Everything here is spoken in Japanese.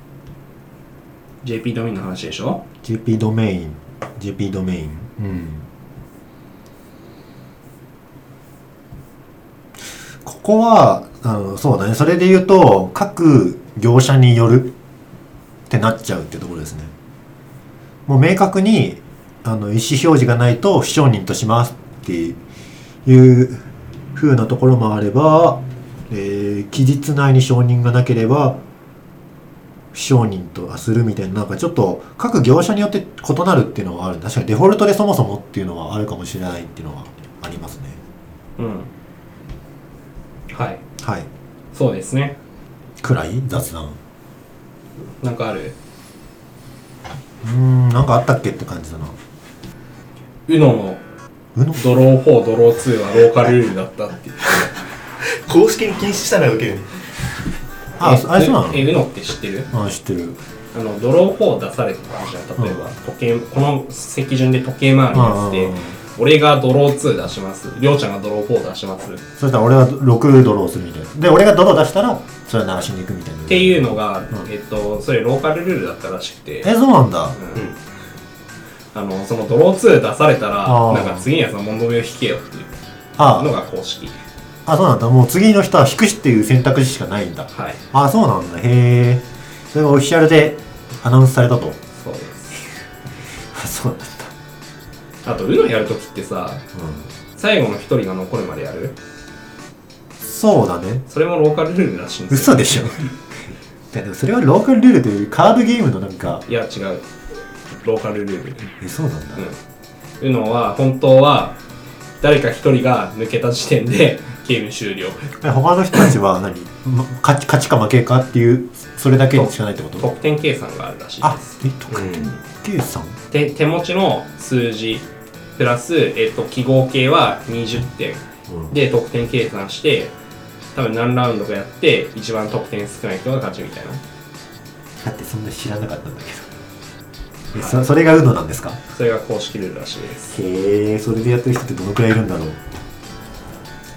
JP ドミンの話でしょ GP ドメイン GP ドメインうんここはあのそうだねそれで言うと各業者によるってなっちゃうってところですねもう明確にあの意思表示がないと不承認としますっていう風なところもあれば、えー期日内に承認がなければ不承認とするみたいななんかちょっと各業者によって異なるっていうのはある確かにデフォルトでそもそもっていうのはあるかもしれないっていうのはありますねうん。はい。はいそうですね。くらい雑談なんかあるうーんなんかあったっけって感じだな ?UNO のうのドロー4、ドロー2はローカルルールだったっていう。公式に禁止したらウケるねああれそうなえ、の UNO って知ってるあ知ってるあのドロー4出されてたじゃん例えば、うん時計この席順で時計回りやってうんうんうん俺がドロー2出しますりょうちゃんがドロー4出しますっそしたら俺は6ドローするみたいなで俺がドロー出したらそれは流しに行くみたいなっていうのがが、うんえっとそれローカルルールだったらしくて、えそうなんだあのそのドロー2出されたらあーなんか次のやつは問答を引けよっていうのあが公式あそうなんだもう次の人は引くしっていう選択肢しかないんだはいあそうなんだへえそれがオフィシャルでアナウンスされたと そうですあそうなんだあと UNO やるときってさう最後の一人が残るまでやるん、そうだねそれもローカルルールらしいんですよ嘘でしょ いやでもそれはローカルルールというよりカードゲームのなんかいや違うローカルルールえそうなんだ、うん、いうのは本当は誰か一人が抜けた時点でゲーム終了え他の人たちは何 ま勝ち勝ちか負けかっていうそれだけにしかないってこと得点計算があるらしいあですえ得点計算、で手持ちの数字プラス、えっと記号系は20点うんで得点計算して多分何ラウンドかやって一番得点少ない人が勝ちみたいなだってそんな知らなかったんだけどえそそれが UNO なんですかそれが公式ルールらしいですへえそれでやってる人ってどのくらいいるんだろう